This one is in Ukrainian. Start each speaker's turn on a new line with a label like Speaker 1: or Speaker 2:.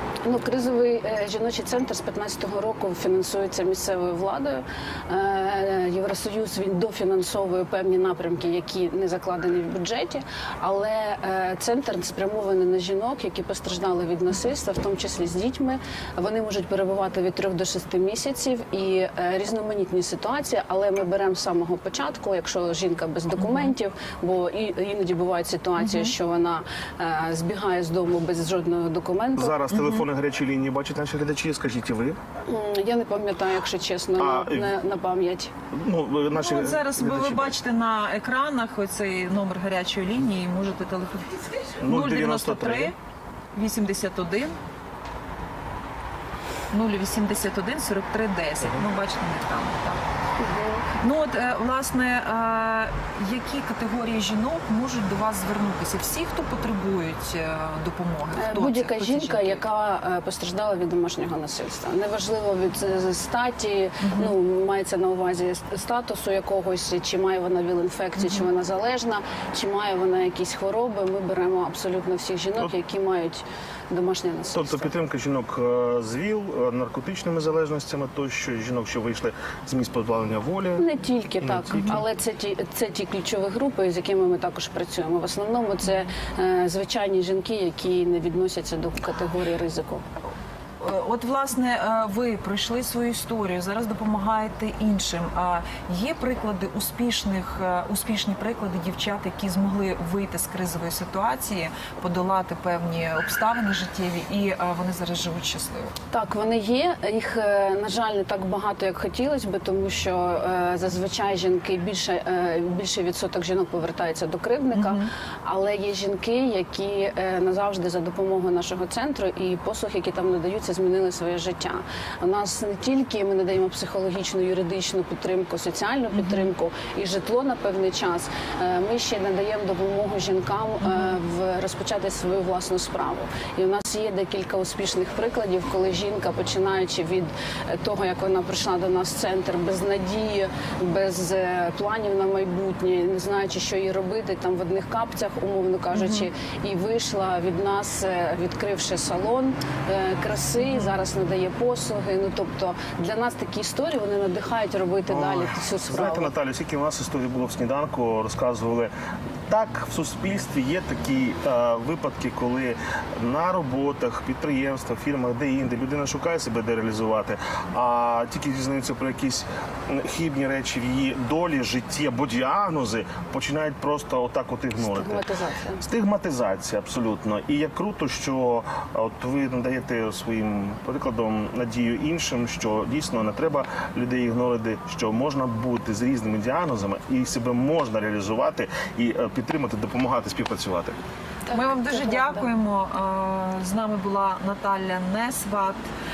Speaker 1: Ну, кризовий жіночий центр з 15-го року фінансується місцевою владою. Євросоюз він дофінансовує певні напрямки, які не закладені в бюджеті. Але е, центр спрямований на жінок, які постраждали від насильства, в тому числі з дітьми. Вони можуть перебувати від 3 до 6 місяців і е, різноманітні ситуації. Але ми беремо з самого початку, якщо жінка без документів, бо іноді бувають ситуації, що вона е, збігає з дому без жодного документу.
Speaker 2: Зараз телефони гарячої лінії бачать наші глядачі. Скажіть і ви?
Speaker 1: Я не пам'ятаю, якщо чесно,
Speaker 2: А,
Speaker 1: на, на, на пам'ять.
Speaker 2: Ну ви- наші
Speaker 3: Ну, зараз ви, ви бачите на екранах оцей номер гарячої лінії. Можете телефонувати
Speaker 2: 093
Speaker 3: 093 81 081 43 10. Ну, бачите, не там. Так. Ну от е, власне, е, які категорії жінок можуть до вас звернутися? Всі, хто потребують е, допомоги,
Speaker 1: Е,
Speaker 3: хто
Speaker 1: Будь-яка
Speaker 3: це? Хто ці
Speaker 1: жінка,
Speaker 3: жінки?
Speaker 1: яка е, постраждала від домашнього насильства, неважливо від е, статі, ну мається на увазі статусу якогось, чи має вона віл-інфекцію, чи вона залежна, чи має вона якісь хвороби. Ми беремо абсолютно всіх жінок, які мають домашнє насильство.
Speaker 2: Тобто підтримка жінок е, з ВІЛ, е, наркотичними залежностями, тощо жінок, що вийшли з місць позбавлення волі.
Speaker 1: Не тільки
Speaker 2: Не
Speaker 1: так,
Speaker 2: тільки.
Speaker 1: але це ті це ті ключові групи, з якими ми також працюємо. В основному це е, звичайні жінки, які не відносяться до категорії ризику.
Speaker 3: Е, От, власне, е, ви пройшли свою історію, зараз допомагаєте іншим. А є приклади успішних, е, успішні приклади дівчат, які змогли вийти з кризової ситуації, подолати певні обставини життєві, і вони зараз живуть щасливо.
Speaker 1: Так, вони є. Їх, на жаль, не так багато, як хотілося би, тому що зазвичай жінки більше е, більший відсоток жінок повертається до кривдника. Але є жінки, які назавжди за допомогою нашого центру і послуг, які там надаються, змінили своє життя. У нас не тільки ми надаємо психологічну, юридичну підтримку, соціальну підтримку і житло на певний час. е, Ми ще надаємо допомогу жінкам е, в розпочати свою власну справу. І у нас є декілька успішних прикладів, коли жінка, починаючи від е, того, як вона прийшла до нас в центр без надії, без планів на майбутнє, не знаючи, що їй робити, там в одних капцях, умовно кажучи, і вийшла від нас, відкривши салон е, краси, зараз надає послуги. Ну тобто для нас такі історії вони надихають робити далі
Speaker 2: Ой,
Speaker 1: цю справу.
Speaker 2: Знаєте, Наталі, скільки у нас історії було в сніданку, розказували. Так, в суспільстві є такі е, випадки, коли на роботах, підприємствах, фірмах, де інде людина шукає себе де реалізувати, а тільки дізнаються про якісь хібні речі в її долі, житті або діагнози, починають просто отак от ігнорити.
Speaker 1: Стигматизація.
Speaker 2: Стигматизація, абсолютно. І як круто, що от ви надаєте своїм прикладом надію іншим, що дійсно не треба людей ігнорити, що можна бути з різними діагнозами і себе можна реалізувати і е, підтримати, допомагати, співпрацювати.
Speaker 3: Ми вам дуже дякуємо. Е, З нами була Наталя Несват.